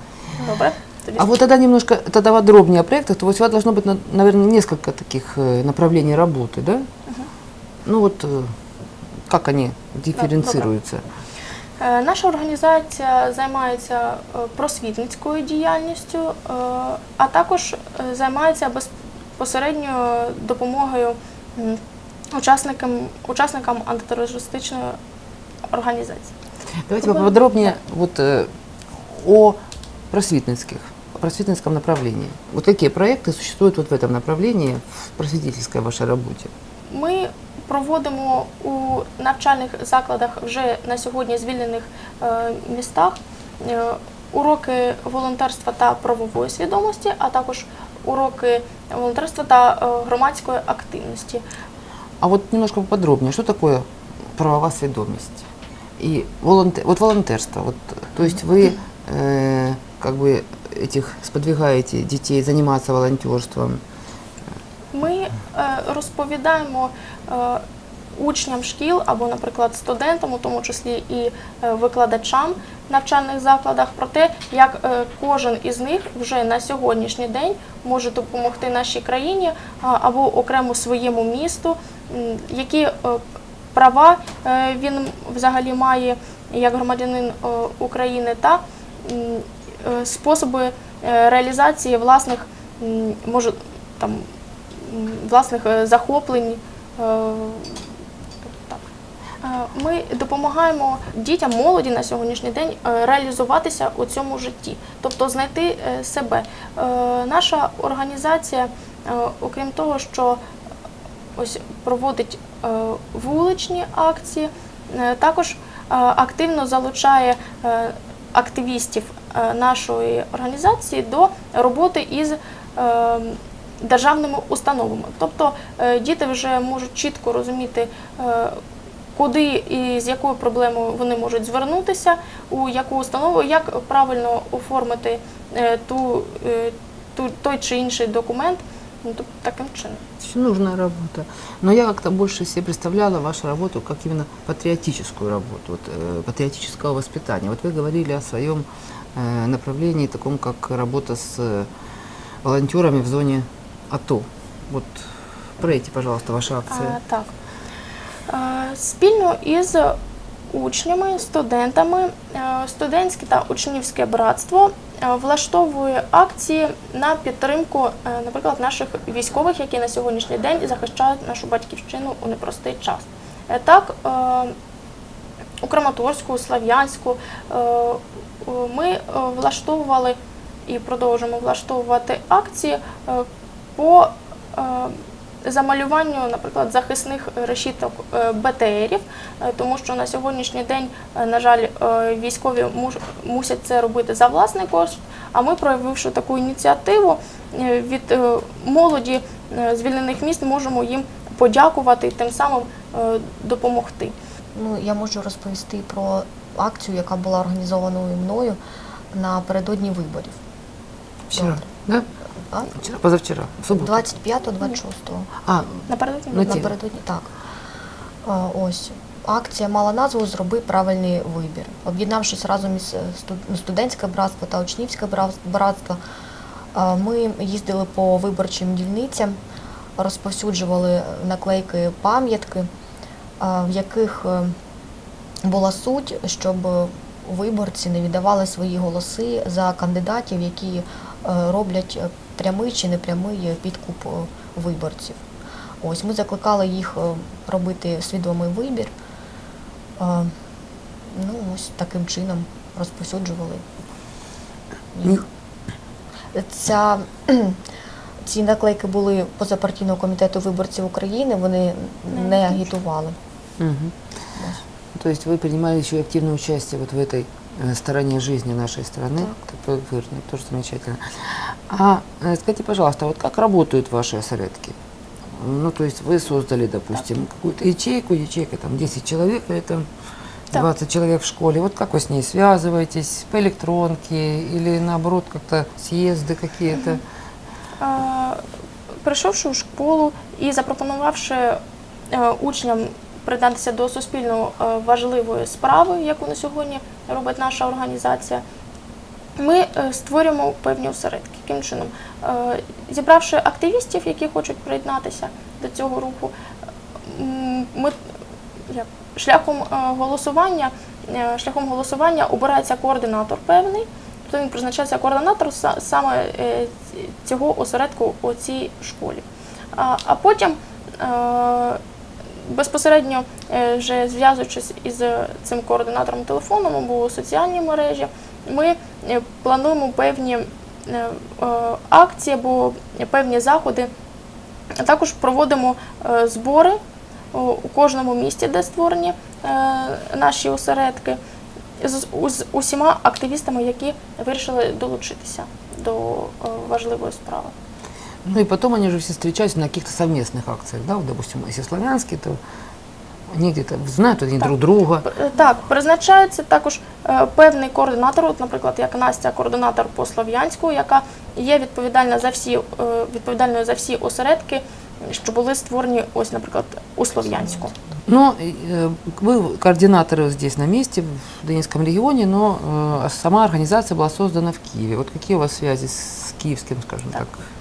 Добре. А вот тогда немножко, тогда подробнее о проектах, то у вас должно быть, наверное, несколько таких э, направлений работы, да? Угу. Ну вот э, как они дифференцируются? Да, Е, наша організація займається е, просвітницькою діяльністю, е, а також займається безпосередньо допомогою учасникам, учасникам антитерористичної організації. Давайте тобто, поподробнее вот, о просвітницьких о просветницком направлении. Вот какие проекты существуют вот в этом направлении, в просветительской вашей роботі? Ми проводимо у навчальних закладах вже на сьогодні звільнених е, містах е, уроки волонтерства та правової свідомості, а також уроки волонтерства та е, громадської активності. А от немножко подробнее, що такое правова свідомість і волонтер, От волонтерство. Вот, то тобто есть вы как бы этих сподвігаєте дітей займатися волонтерством розповідаємо е, учням шкіл або, наприклад, студентам, у тому числі і е, викладачам в навчальних закладах, про те, як е, кожен із них вже на сьогоднішній день може допомогти нашій країні або окремо своєму місту, які права він взагалі має як громадянин України та способи реалізації власних може там власних е, захоплень. е. Е, Ми допомагаємо дітям, молоді на сьогоднішній день реалізуватися у цьому житті, тобто знайти себе. Наша організація, окрім того, що ось проводить вуличні акції, також активно залучає активістів нашої організації до роботи із державними установами. Тобто е, діти вже можуть чітко розуміти, е, куди і з якою проблемою вони можуть звернутися, у яку установу, як правильно оформити е, ту, ту той чи інший документ. Ну, тобто, таким чином. Нужная работа. Но ну, я как-то больше себе представляла вашу работу как именно патриотическую работу, вот, э, патриотического воспитания. Вот вы говорили о своем э, направлении, таком как работа с э, волонтерами в зоне АТО. Вот пройти, пожалуйста, ваша акция. А, так. Спільно із учнями, студентами, студентське та учнівське братство влаштовує акції на підтримку, е, наприклад, наших військових, які на сьогоднішній день захищають нашу батьківщину у непростий час. Е, Так, е, у Краматорську, у Слав'янську ми влаштовували і продовжуємо влаштовувати акції по е, замалюванню, наприклад, захисних решіток е, БТРів, е, тому що на сьогоднішній день, на жаль, військові мусять це робити за власний кошт. А ми, проявивши таку ініціативу від молоді звільнених міст, можемо їм подякувати і тим самим допомогти. Ну, я можу розповісти про акцію, яка була організованою мною напередодні виборів. Добре. да? А? Вчера, позавчера, в субботу. 25-26. А, Напередодні Ну. Напередодні так. А, Ось. Акція мала назву Зроби правильний вибір. Об'єднавшись разом із е, студ- студентське братство та учнівське брат- братство, ми їздили по виборчим дільницям, розповсюджували наклейки пам'ятки, в яких е, була суть, щоб виборці не віддавали свої голоси за кандидатів, які е, роблять прямий чи непрямий підкуп е, виборців. Ось ми закликали їх е, робити свідомий вибір. Е, ну, ось таким чином розповсюджували їх. Ця, ці наклейки були позапартійного комітету виборців України, вони не агітували. Угу. Тобто ви приймали ще активну участь в этой стороне жизни нашей страны. Так. Такое тоже замечательно. А э, скажите, пожалуйста, вот как работают ваши осередки? Ну, то есть вы создали, допустим, какую-то ячейку, ячейка там 10 человек, там Так. 20 человек в школе. Вот как вы с ней связываетесь? По электронке или наоборот как-то съезды какие-то? Е, Прийшовши у школу і запропонувавши е, учням придатися до суспільно е, важливої справи, яку на сьогодні робить наша організація, ми е, створюємо певні осередки. Яким чином? Е, Зібравши активістів, які хочуть приєднатися до цього руху, ми шляхом голосування, шляхом голосування обирається координатор певний. Тобто він призначається координатор саме цього осередку у цій школі. А, потім безпосередньо е, вже зв'язуючись із цим координатором телефоном або у соціальній мережі, ми е, плануємо певні е, акції або певні заходи. Також проводимо збори у кожному місті, де створені наші осередки, з, усіма активістами, які вирішили долучитися до важливої справи. Ну и потом они же все встречаются на каких-то совместных акциях, да, вот, допустим, если славянские, то Ні, діти знають один друг друга. Э, так, призначається також е, э, певний координатор, от, наприклад, як Настя, координатор по Слов'янську, яка є відповідальна за всі е, відповідальною за всі осередки, що були створені, ось, наприклад, у Слов'янську. Ну, е, ви координатори здесь на місці, в Донецькому регіоні, але сама організація була создана в Києві. От які у вас зв'язки з Київським, скажімо так? так